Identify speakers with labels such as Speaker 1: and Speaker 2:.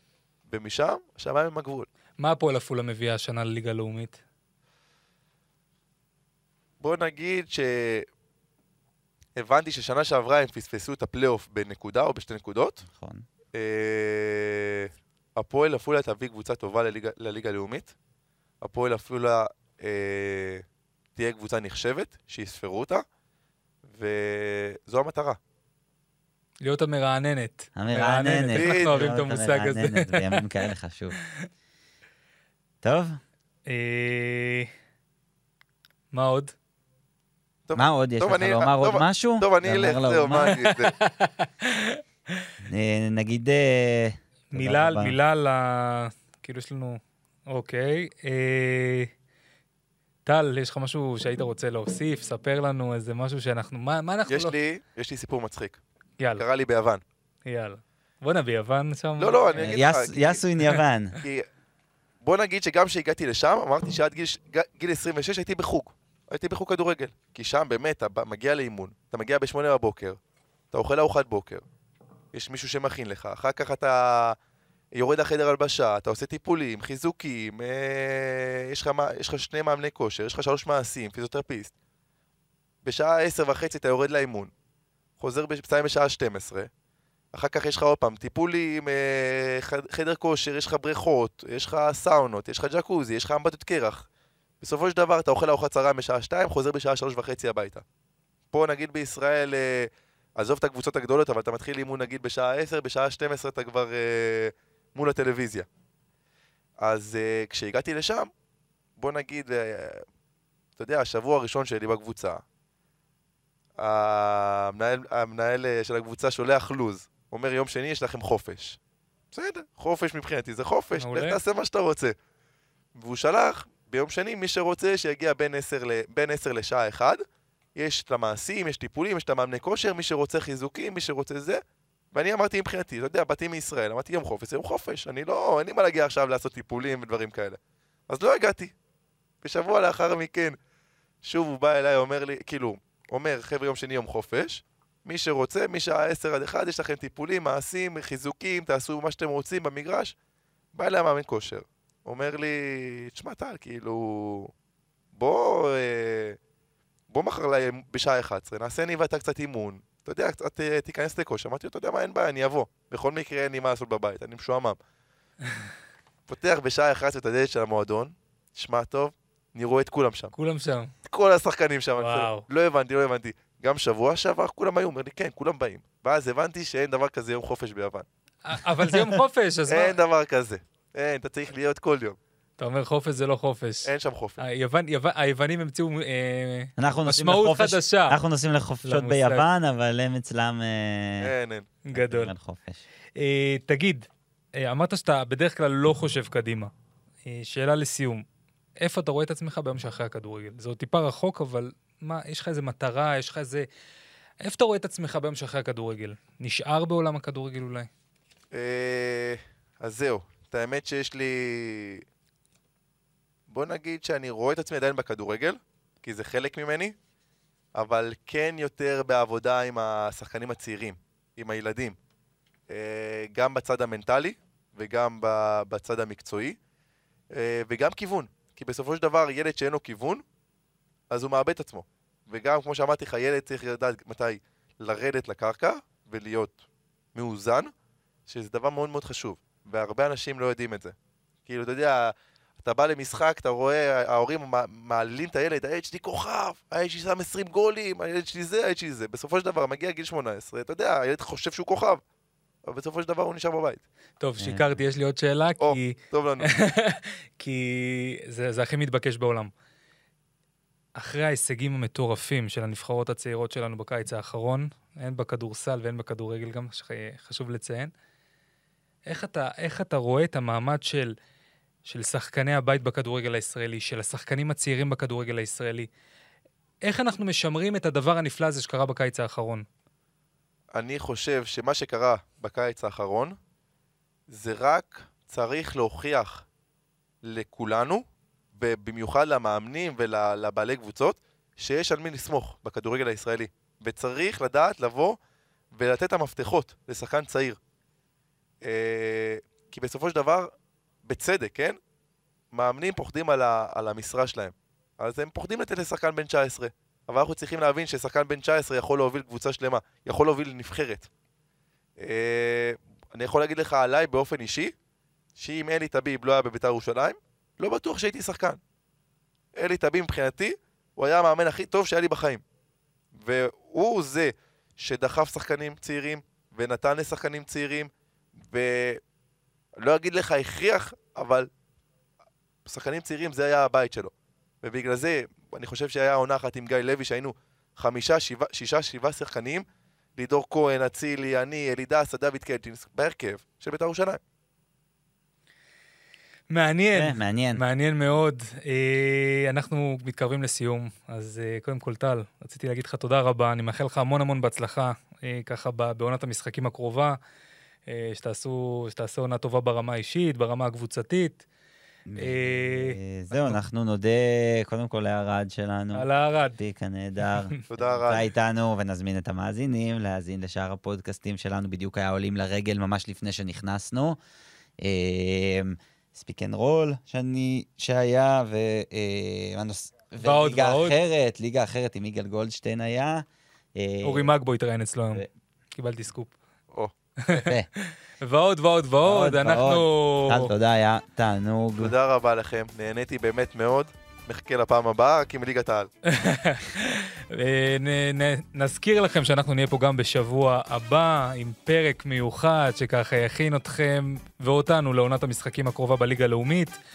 Speaker 1: ומשם, השמיים הם הגבול.
Speaker 2: מה הפועל עפולה מביאה השנה לליגה הלאומית?
Speaker 1: בוא נגיד שהבנתי ששנה שעברה הם פספסו את הפלייאוף בנקודה או בשתי נקודות.
Speaker 3: נכון.
Speaker 1: אה, הפועל עפולה תביא קבוצה טובה לליגה, לליגה הלאומית. הפועל עפולה אה, תהיה קבוצה נחשבת, שיספרו אותה, וזו המטרה.
Speaker 2: להיות המרעננת.
Speaker 3: המרעננת.
Speaker 2: איך אנחנו אוהבים את המושג הזה.
Speaker 3: המרעננת, בימים כאלה חשוב. טוב,
Speaker 2: אה, מה עוד?
Speaker 1: טוב,
Speaker 3: מה עוד? יש לך לומר עוד
Speaker 1: טוב,
Speaker 3: משהו?
Speaker 1: טוב, אני אלך, זהו? מה אני... זה-
Speaker 3: אה, נגיד... אה,
Speaker 2: מילה,
Speaker 3: רבה.
Speaker 2: מילה ל... כאילו יש לנו... אוקיי. אה, טל, יש לך משהו שהיית רוצה להוסיף? ספר לנו איזה משהו שאנחנו... מה, מה אנחנו
Speaker 1: יש
Speaker 2: לא...
Speaker 1: לי, יש לי סיפור מצחיק.
Speaker 2: יאללה,
Speaker 1: קרה לי ביוון.
Speaker 2: יאלה. בואנה, ביוון שם...
Speaker 1: לא, לא, אני אגיד לך,
Speaker 3: יסו עם יוון.
Speaker 1: כי בוא נגיד שגם כשהגעתי לשם, אמרתי שעד גיל, גיל 26 הייתי בחוג. הייתי בחוג כדורגל. כי שם באמת, אתה מגיע לאימון, אתה מגיע ב-8 בבוקר, אתה אוכל ארוחת בוקר, יש מישהו שמכין לך, אחר כך אתה יורד לחדר הלבשה, אתה עושה טיפולים, חיזוקים, אה, יש, לך, יש לך שני מאמני כושר, יש לך שלוש מעשים, פיזיותרפיסט. בשעה עשר וחצי אתה יורד לאימון, חוזר, מסיים בשעה 12, אחר כך יש לך עוד פעם טיפולים, אה, חדר כושר, יש לך בריכות, יש לך סאונות, יש לך ג'קוזי, יש לך אמבטות קרח. בסופו של דבר אתה אוכל ארוחת צהריים בשעה 2, חוזר בשעה שלוש וחצי הביתה. פה נגיד בישראל, אה, עזוב את הקבוצות הגדולות, אבל אתה מתחיל אימון נגיד בשעה 10, בשעה 12 אתה כבר אה, מול הטלוויזיה. אז אה, כשהגעתי לשם, בוא נגיד, אה, אתה יודע, השבוע הראשון שלי בקבוצה, המנהל, המנהל אה, של הקבוצה שולח לוז, אומר יום שני יש לכם חופש. בסדר, חופש מבחינתי זה חופש. לך תעשה מה שאתה רוצה. והוא שלח ביום שני מי שרוצה שיגיע בין 10, ל, בין 10 לשעה 1, יש את המעשים, יש טיפולים, יש את המאמני כושר, מי שרוצה חיזוקים, מי שרוצה זה. ואני אמרתי מבחינתי, אתה יודע, באתי מישראל, אמרתי יום חופש, יום חופש, אני לא, אין לי מה להגיע עכשיו לעשות טיפולים ודברים כאלה. אז לא הגעתי. בשבוע לאחר מכן, שוב הוא בא אליי, אומר לי, כאילו, אומר, חבר'ה, יום שני יום חופש, מי שרוצה, משעה 10 עד 1, יש לכם טיפולים, מעשים, חיזוקים, תעשו מה שאתם רוצים במגרש. בא אליי המאמן כושר. אומר לי, תשמע, טל, כאילו, בוא, אה, בוא מחר לה- בשעה 11, נעשה אני ואתה קצת אימון. אתה יודע, קצת אה, תיכנס לכושר. אמרתי לו, אתה יודע מה, אין בעיה, אני אבוא. בכל מקרה אין לי מה לעשות בבית, אני משועמם. פותח בשעה 11 את הדלת של המועדון, שמע טוב, אני רואה את כולם שם.
Speaker 2: כולם שם.
Speaker 1: כל השחקנים שם.
Speaker 2: וואו.
Speaker 1: לא הבנתי, לא הבנתי. גם שבוע שעבר כולם היו, אומר לי, כן, כולם באים. ואז הבנתי שאין דבר כזה יום חופש ביוון.
Speaker 2: אבל זה יום חופש, אז מה?
Speaker 1: אין דבר כזה. אין, אתה צריך להיות כל יום.
Speaker 2: אתה אומר חופש זה לא חופש.
Speaker 1: אין שם חופש.
Speaker 2: היוון- יוון- היוונים המציאו אה, משמעות
Speaker 3: לחופש,
Speaker 2: חדשה.
Speaker 3: אנחנו נוסעים לחופשות. ביוון, אבל הם אצלם... אה,
Speaker 1: אין, אין.
Speaker 2: גדול.
Speaker 3: אין חופש.
Speaker 2: אה, תגיד, אה, אמרת שאתה בדרך כלל לא חושב קדימה. אה, שאלה לסיום, איפה אתה רואה את עצמך ביום שאחרי הכדורגל? זה עוד טיפה רחוק, אבל מה, יש לך איזה מטרה, יש לך איזה... איפה אתה רואה את עצמך ביום שאחרי הכדורגל? נשאר בעולם הכדורגל אולי?
Speaker 1: אה, אז זהו. את האמת שיש לי... בוא נגיד שאני רואה את עצמי עדיין בכדורגל, כי זה חלק ממני, אבל כן יותר בעבודה עם השחקנים הצעירים, עם הילדים. אה, גם בצד המנטלי וגם בצד המקצועי, אה, וגם כיוון. כי בסופו של דבר, ילד שאין לו כיוון, אז הוא מאבד את עצמו. וגם, כמו שאמרתי לך, ילד צריך לדעת מתי לרדת לקרקע ולהיות מאוזן, שזה דבר מאוד מאוד חשוב, והרבה אנשים לא יודעים את זה. כאילו, אתה יודע, אתה בא למשחק, אתה רואה, ההורים מע- מעלילים את הילד, הילד שלי כוכב, הילד שלי שם 20 גולים, הילד שלי זה, הילד שלי זה. בסופו של דבר, מגיע גיל 18, אתה יודע, הילד חושב שהוא כוכב, אבל בסופו של דבר הוא נשאר בבית.
Speaker 2: טוב, שיקרתי, יש לי עוד שאלה,
Speaker 1: או.
Speaker 2: כי...
Speaker 1: טוב לנו.
Speaker 2: כי זה, זה הכי מתבקש בעולם. אחרי ההישגים המטורפים של הנבחרות הצעירות שלנו בקיץ האחרון, הן בכדורסל והן בכדורגל גם, שחשוב לציין, איך אתה, איך אתה רואה את המעמד של, של שחקני הבית בכדורגל הישראלי, של השחקנים הצעירים בכדורגל הישראלי? איך אנחנו משמרים את הדבר הנפלא הזה שקרה בקיץ האחרון?
Speaker 1: אני חושב שמה שקרה בקיץ האחרון, זה רק צריך להוכיח לכולנו, ובמיוחד למאמנים ולבעלי קבוצות, שיש על מי לסמוך בכדורגל הישראלי. וצריך לדעת לבוא ולתת את המפתחות לשחקן צעיר. אה, כי בסופו של דבר, בצדק, כן? מאמנים פוחדים על, ה, על המשרה שלהם. אז הם פוחדים לתת לשחקן בן 19. אבל אנחנו צריכים להבין ששחקן בן 19 יכול להוביל קבוצה שלמה, יכול להוביל נבחרת. אה, אני יכול להגיד לך עליי באופן אישי, שאם אלי טביב לא היה בביתר ירושלים, לא בטוח שהייתי שחקן. אלי טביב מבחינתי, הוא היה המאמן הכי טוב שהיה לי בחיים. והוא זה שדחף שחקנים צעירים, ונתן לשחקנים צעירים, ולא אגיד לך הכריח, אבל שחקנים צעירים זה היה הבית שלו. ובגלל זה, אני חושב שהיה עונה אחת עם גיא לוי, שהיינו חמישה, שבעה, שישה, שבעה שחקנים, לידור כהן, אצילי, אני, אלידסה, דוד קלטינס, בהרכב של בית"ר ירושלים.
Speaker 2: מעניין.
Speaker 3: אה, מעניין.
Speaker 2: מעניין מאוד. אה, אנחנו מתקרבים לסיום, אז אה, קודם כל, טל, רציתי להגיד לך תודה רבה. אני מאחל לך המון המון בהצלחה, אה, ככה בעונת המשחקים הקרובה, שתעשו, שתעשו עונה טובה ברמה האישית, ברמה הקבוצתית. אה,
Speaker 3: זהו, אנחנו נודה קודם כל לערד שלנו.
Speaker 2: על הערד.
Speaker 3: פיק הנהדר.
Speaker 1: תודה
Speaker 3: נמצא
Speaker 1: רבה.
Speaker 3: איתנו, ונזמין את המאזינים להאזין לשאר הפודקאסטים שלנו, בדיוק היה עולים לרגל ממש לפני שנכנסנו. ספיק אנד רול שאני, שהיה, ו... אה, וליגה. אחרת, ליגה אחרת עם יגאל גולדשטיין היה. אה,
Speaker 2: אורי מגבו התראיין אצלו היום. קיבלתי סקופ. ועוד ועוד ועוד, אנחנו...
Speaker 3: טל, תודה, היה תענוג.
Speaker 1: תודה רבה לכם, נהניתי באמת מאוד. מחכה לפעם הבאה, רק עם ליגת העל.
Speaker 2: אה, נזכיר לכם שאנחנו נהיה פה גם בשבוע הבא עם פרק מיוחד שככה יכין אתכם ואותנו לעונת המשחקים הקרובה בליגה הלאומית.